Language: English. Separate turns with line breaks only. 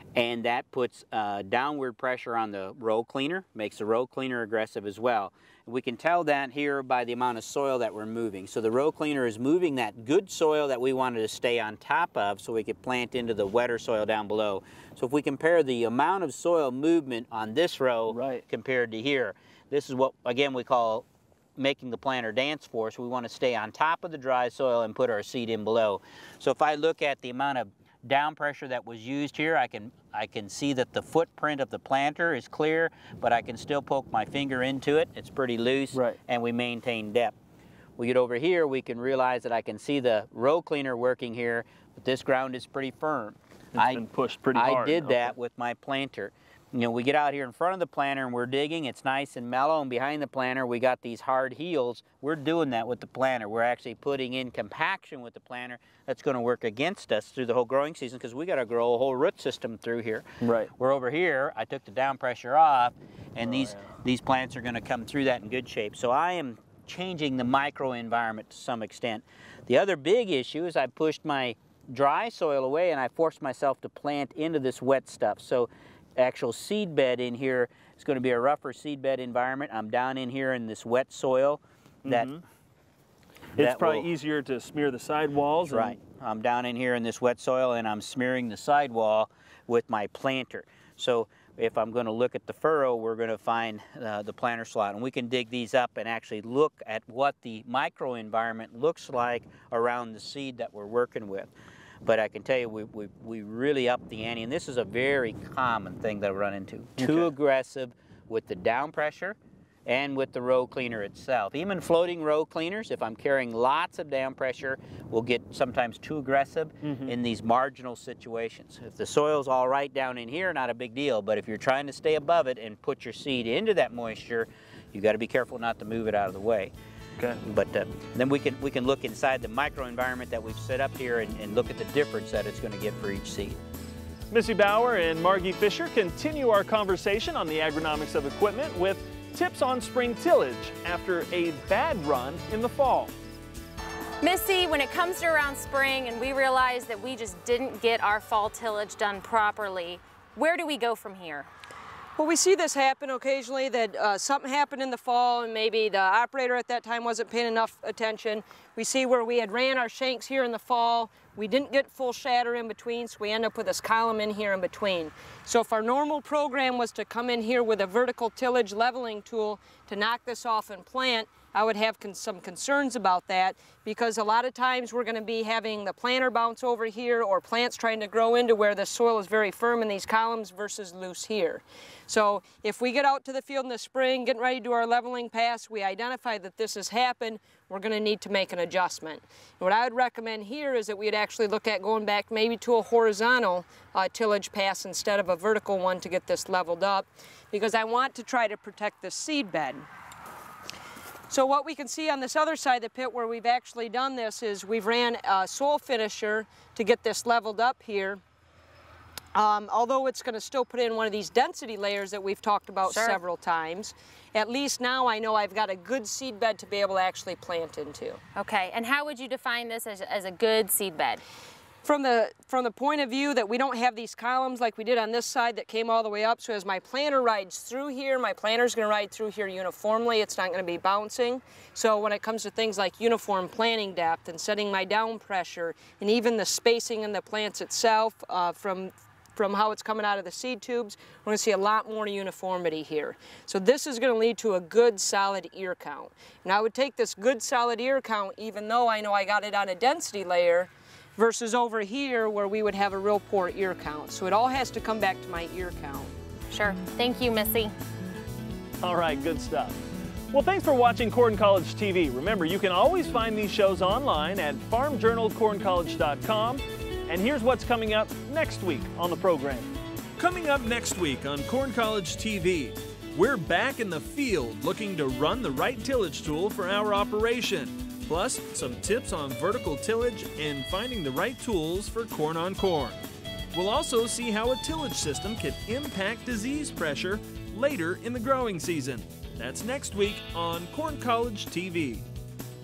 and that puts uh, downward pressure on the row cleaner, makes the row cleaner aggressive as well. We can tell that here by the amount of soil that we're moving. So the row cleaner is moving that good soil that we wanted to stay on top of so we could plant into the wetter soil down below. So if we compare the amount of soil movement on this row right. compared to here, this is what, again, we call making the planter dance for us. We want to stay on top of the dry soil and put our seed in below. So if I look at the amount of down pressure that was used here, I can, I can see that the footprint of the planter is clear, but I can still poke my finger into it. It's pretty loose, right. and we maintain depth. We get over here, we can realize that I can see the row cleaner working here, but this ground is pretty firm.
It's I, been pushed pretty hard.
I did okay. that with my planter you know, we get out here in front of the planter and we're digging, it's nice and mellow, and behind the planter we got these hard heels. We're doing that with the planter. We're actually putting in compaction with the planter that's going to work against us through the whole growing season because we got to grow a whole root system through here.
Right.
We're over here, I took the down pressure off, and oh, these, yeah. these plants are going to come through that in good shape. So I am changing the micro environment to some extent. The other big issue is I pushed my dry soil away and I forced myself to plant into this wet stuff. So actual seed bed in here is going to be a rougher seed bed environment. I'm down in here in this wet soil that, mm -hmm.
It's probably will, easier to smear the sidewalls.
Right. I'm down in here in this wet soil and I'm smearing the sidewall with my planter. So if I'm going to look at the furrow, we're going to find uh, the planter slot. And we can dig these up and actually look at what the microenvironment looks like around the seed that we're working with. But I can tell you, we, we, we really upped the ante, and this is a very common thing that I run into. Okay. Too aggressive with the down pressure and with the row cleaner itself. Even floating row cleaners, if I'm carrying lots of down pressure, will get sometimes too aggressive mm -hmm. in these marginal situations. If the soil's all right down in here, not a big deal, but if you're trying to stay above it and put your seed into that moisture, you've got to be careful not to move it out of the way.
Okay.
But uh, then we can we can look inside the microenvironment that we've set up here and, and look at the difference that it's going to get for each seed.
Missy Bauer and Margy Fischer continue our conversation on the agronomics of equipment with tips on spring tillage after a bad run in the fall.
Missy, when it comes to around spring and we realize that we just didn't get our fall tillage done properly, where do we go from here?
Well, we see this happen occasionally that uh, something happened in the fall and maybe the operator at that time wasn't paying enough attention. We see where we had ran our shanks here in the fall, we didn't get full shatter in between, so we end up with this column in here in between. So if our normal program was to come in here with a vertical tillage leveling tool to knock this off and plant, I would have con some concerns about that because a lot of times we're going to be having the planter bounce over here or plants trying to grow into where the soil is very firm in these columns versus loose here. So if we get out to the field in the spring, getting ready to do our leveling pass, we identify that this has happened, we're going to need to make an adjustment. And what I would recommend here is that we'd actually look at going back maybe to a horizontal uh, tillage pass instead of a vertical one to get this leveled up because I want to try to protect the seed bed. So what we can see on this other side of the pit where we've actually done this is we've ran a soil finisher to get this leveled up here. Um, although it's going to still put in one of these density layers that we've talked about
Sure.
several times, at least now I know I've got a good seed bed to be able to actually plant into.
Okay, and how would you define this as, as a good seed bed?
From the, from the point of view that we don't have these columns like we did on this side that came all the way up, so as my planter rides through here, my planter's gonna ride through here uniformly, it's not gonna be bouncing. So when it comes to things like uniform planting depth and setting my down pressure, and even the spacing in the plants itself uh, from from how it's coming out of the seed tubes, we're gonna see a lot more uniformity here. So this is gonna lead to a good solid ear count. And I would take this good solid ear count, even though I know I got it on a density layer, versus over here where we would have a real poor ear count. So it all has to come back to my ear count.
Sure. Thank you, Missy.
All right, good stuff. Well, thanks for watching Corn College TV. Remember, you can always find these shows online at farmjournalcorncollege.com. And here's what's coming up next week on the program.
Coming up next week on Corn College TV, we're back in the field looking to run the right tillage tool for our operation. Plus, some tips on vertical tillage and finding the right tools for corn on corn. We'll also see how a tillage system can impact disease pressure later in the growing season. That's next week on Corn College TV.